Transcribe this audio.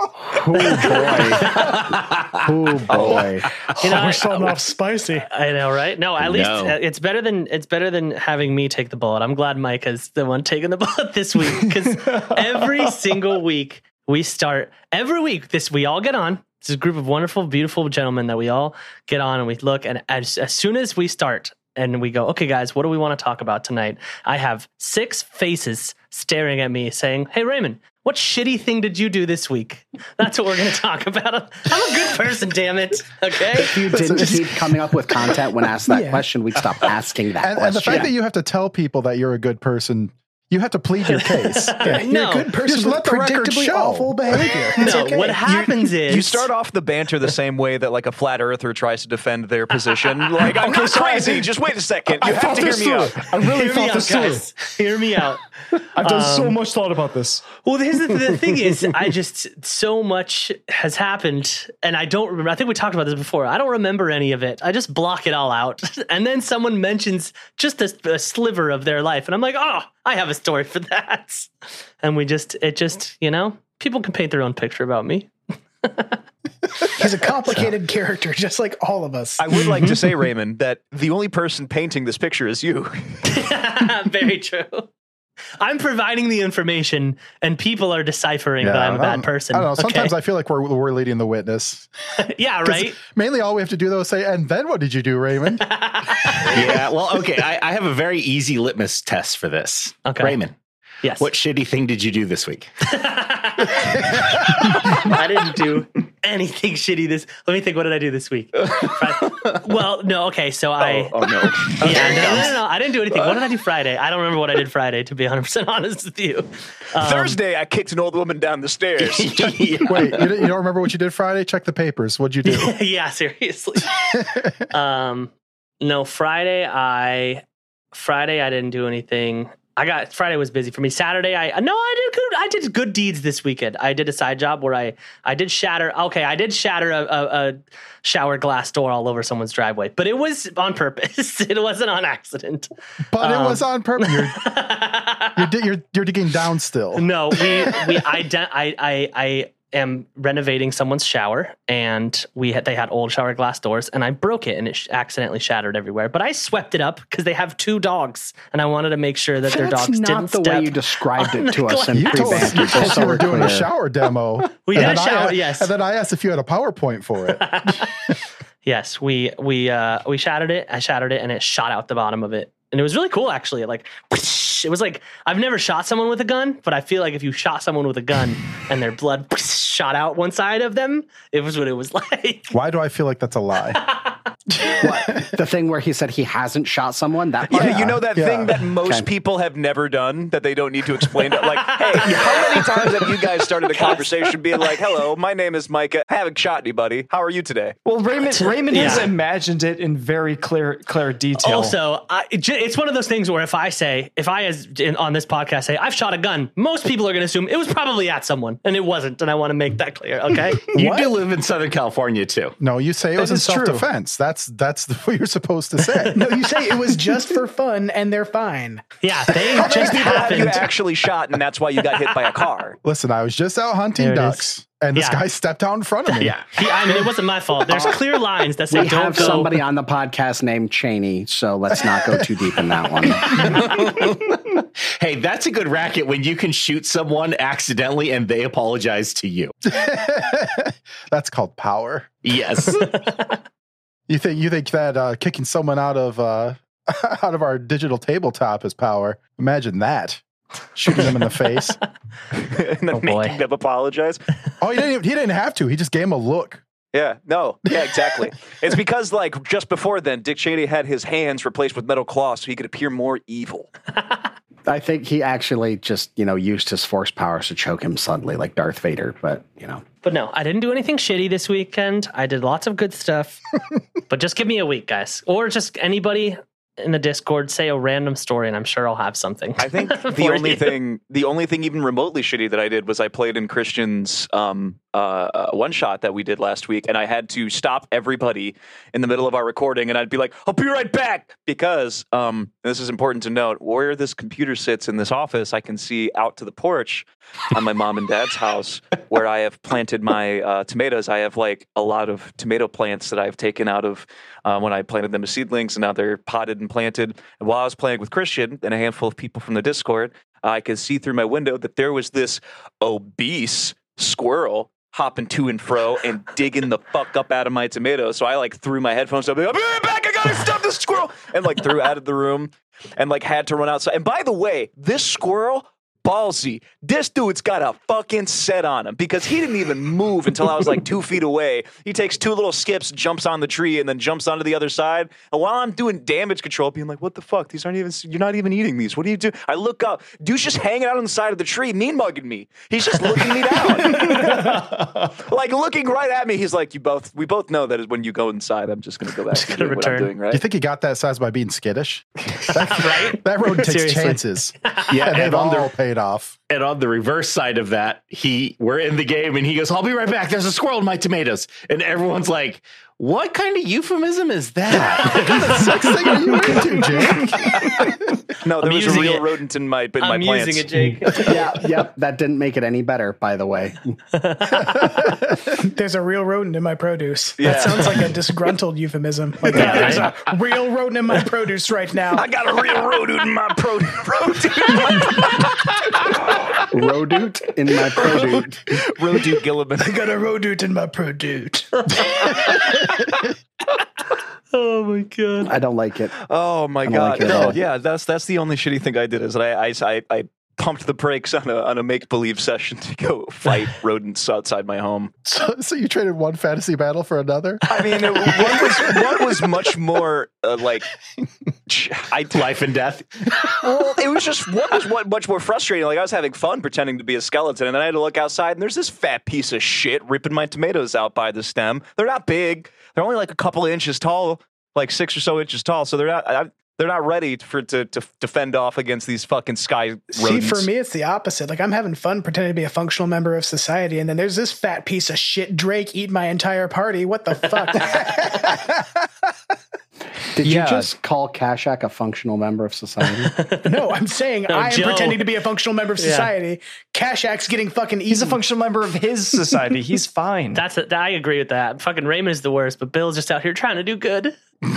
boy. Oh boy. You know, we're I- starting off spicy. I know, right? No, at least No. uh, it's better than it's better than having me take the bullet. I'm glad Mike is the one taking the bullet this week because every single week we start every week this we all get on. This is a group of wonderful, beautiful gentlemen that we all get on and we look and as as soon as we start and we go, okay, guys, what do we want to talk about tonight? I have six faces staring at me saying, "Hey, Raymond." What shitty thing did you do this week? That's what we're going to talk about. I'm a good person, damn it. Okay. If you didn't keep coming up with content when asked that question, we'd stop asking that And, and the question. fact that you have to tell people that you're a good person, you have to plead your case. No. You're a good person Just with let the record predictably show. awful behavior. It's No, okay. what happens is you start off the banter the same way that like a flat earther tries to defend their position. Like I'm not crazy. Just wait a second. You have to hear me out. I really Hear me thought out, this through. guys. Hear me out. I've done so much thought about this. Well, Um, here's the, the thing is, I just so much has happened, and I don't remember. I think we talked about this before. I don't remember any of it. I just block it all out, and then someone mentions just a, a sliver of their life, and I'm like, oh, I have a story for that. And we just, it just, you know, people can paint their own picture about me. He's a complicated character, just like all of us. I would like to say, Raymond, that the only person painting this picture is you. Very true. I'm providing the information, and people are deciphering that I'm a bad Um, person. I don't know. Sometimes okay? I feel like we're, we're leading the witness. yeah, 'Cause right. Mainly, all we have to do though is say, "And then what did you do, Raymond?" yeah. Well, okay. I, I have a very easy litmus test for this. Okay. Raymond, Yes. what shitty thing did you do this week? I didn't do anything shitty this. Let me think. What did I do this week? Fri- well, no. Okay, so I. oh no. yeah, no, no, no, no, I didn't do anything. What did I do Friday? I don't remember what I did Friday. To be 100 percent honest with you. Um, Thursday, I kicked an old woman down the stairs. Wait, you, don't- you don't remember what you did Friday? Check the papers. What'd you do? yeah, seriously. um, no, Friday I Friday I didn't do anything. I got Friday was busy for me. Saturday I no I did good I did good deeds this weekend. I did a side job where I I did shatter okay I did shatter a, a, a shower glass door all over someone's driveway, but it was on purpose. it wasn't on accident. But Um, it was on purpose. You're, you're, di- you're, you're digging down still. No, we we ident- I I I am renovating someone's shower, and we had, they had old shower glass doors, and I broke it, and it sh- accidentally shattered everywhere. But I swept it up because they have two dogs, and I wanted to make sure that their That's dogs not didn't the step. way you described on it to the us in You told us you, pre-banter. told us just you so were we're doing a clear. shower demo. And We did a then I shower, a- yes. And then I asked if you had a PowerPoint for it. Yes, we we uh we shattered it. I shattered it, and it shot out the bottom of it, and it was really cool actually. It like it was like I've never shot someone with a gun, but I feel like if you shot someone with a gun and their blood shot out one side of them, it was what it was like. Why do I feel like that's a lie? What? the thing where he said he hasn't shot someone? That part? Yeah, you know that yeah. thing that most Okay. people have never done that they don't need to explain to like, hey, how many times have you guys started a conversation being like, hello, my name is Micah. I haven't shot anybody. How are you today? Well, Raymond Raymond has Yeah. imagined it in very clear clear detail. Also, I, it ju- it's one of those things where if I say, if I as in, on this podcast say I've shot a gun, most people are going to assume it was probably at someone, and it wasn't. And I want to make that clear. Okay. You do live in Southern California too. No, you say it was in is true. self defense. That's that's the, what you're supposed to say. No, you say it was just for fun and they're fine. yeah, they Many just people have you happened. actually shot, and that's why you got hit by a car. Listen, I was just out hunting There it ducks, and this Yeah. guy stepped out in front of me. Yeah. He- I mean, it wasn't my fault. There's clear lines that say we don't have go. somebody on the podcast named Cheney, so let's not go too deep in that one. Hey, that's a good racket when you can shoot someone accidentally and they apologize to you. That's called power. Yes. You think you think that uh, kicking someone out of uh, out of our digital tabletop is power? Imagine that. Shooting them in the face. and then Oh, boy. making them apologize. Oh, he didn't. even- He didn't have to. He just gave him a look. Yeah, no, yeah, exactly. it's because, like, just before then, Dick Cheney had his hands replaced with metal claws so he could appear more evil. I think he actually just, you know, used his force powers to choke him suddenly, like Darth Vader. But you know, But no, I didn't do anything shitty this weekend. I did lots of good stuff. but just give me a week, guys. Or just anybody in the Discord say a random story and I'm sure I'll have something. I think the For only you. thing, the only thing even remotely shitty that I did was I played in Christian's um, uh, uh, one shot that we did last week, and I had to stop everybody in the middle of our recording, and I'd be like, "I'll be right back," because um, and this is important to note. Where this computer sits in this office, I can see out to the porch on my mom and dad's house, where I have planted my uh, tomatoes. I have like a lot of tomato plants that I've taken out of uh, when I planted them as seedlings, and now they're potted and planted. And while I was playing with Christian and a handful of people from the Discord, I could see through my window that there was this obese squirrel hopping to and fro and digging the fuck up out of my tomato. So I like threw my headphones up, like, "I'll be right back, I gotta stop this squirrel, and like threw out of the room and like had to run outside. And by the way, this squirrel. Ballsy, this dude's got a fucking set on him because he didn't even move until I was like two feet away. He takes two little skips, jumps on the tree, and then jumps onto the other side. And while I'm doing damage control, being like, "What the fuck? These aren't even. You're not even eating these. What do you do?" I look up. Dude's just hanging out on the side of the tree, mean mugging me. He's just looking me down. like looking right at me. He's like, "You both. We both know that is when you go inside. I'm just gonna go back to gonna doing what I'm return. doing, Do you right? think he got that size by being skittish? That, that road takes Seriously. chances. yeah. And And they've on, all the, paid off. and on the reverse side of that, he we're in the game and he goes, I'll be right back. There's a squirrel in my tomatoes. And everyone's like, What kind of euphemism is that? Next thing are you into, Jake? No, there I'm was a using real it. rodent in my in my I'm plants. using it, Jake. yeah, yep, that didn't make it any better, by the way. There's a real rodent in my produce. Yeah. That sounds like a disgruntled euphemism. Like, there's a real rodent in my produce right now. I got a real rodent in my pro- rodent in my Rodute in my produce. Rodu Gilliman. I got a rodent in my produce. oh my god. I don't like it. Oh my don't god! like it at no, all. yeah, that's that's the only shitty thing I did is that I I, I, I pumped the brakes on a on a make believe session to go fight rodents outside my home. So, so you traded one fantasy battle for another? I mean, it, one was one was much more uh, like I Life and death. well, it was just what was what much more frustrating. Like I was having fun pretending to be a skeleton, and then I had to look outside, and there's this fat piece of shit ripping my tomatoes out by the stem. They're not big; they're only like a couple of inches tall, like six or so inches tall. So they're not. I, they're not ready for to, to to fend off against these fucking sky rodents. See, for me, it's the opposite. Like, I'm having fun pretending to be a functional member of society, and then there's this fat piece of shit Drake eat my entire party. What the fuck? Did Yeah. you just call Kashak a functional member of society? no, I'm saying I am Joe. pretending to be a functional member of society. Kashak's getting fucking eaten. He's a functional member of his society. He's fine. That's it. I agree with that. Fucking Raymond is the worst, but Bill's just out here trying to do good.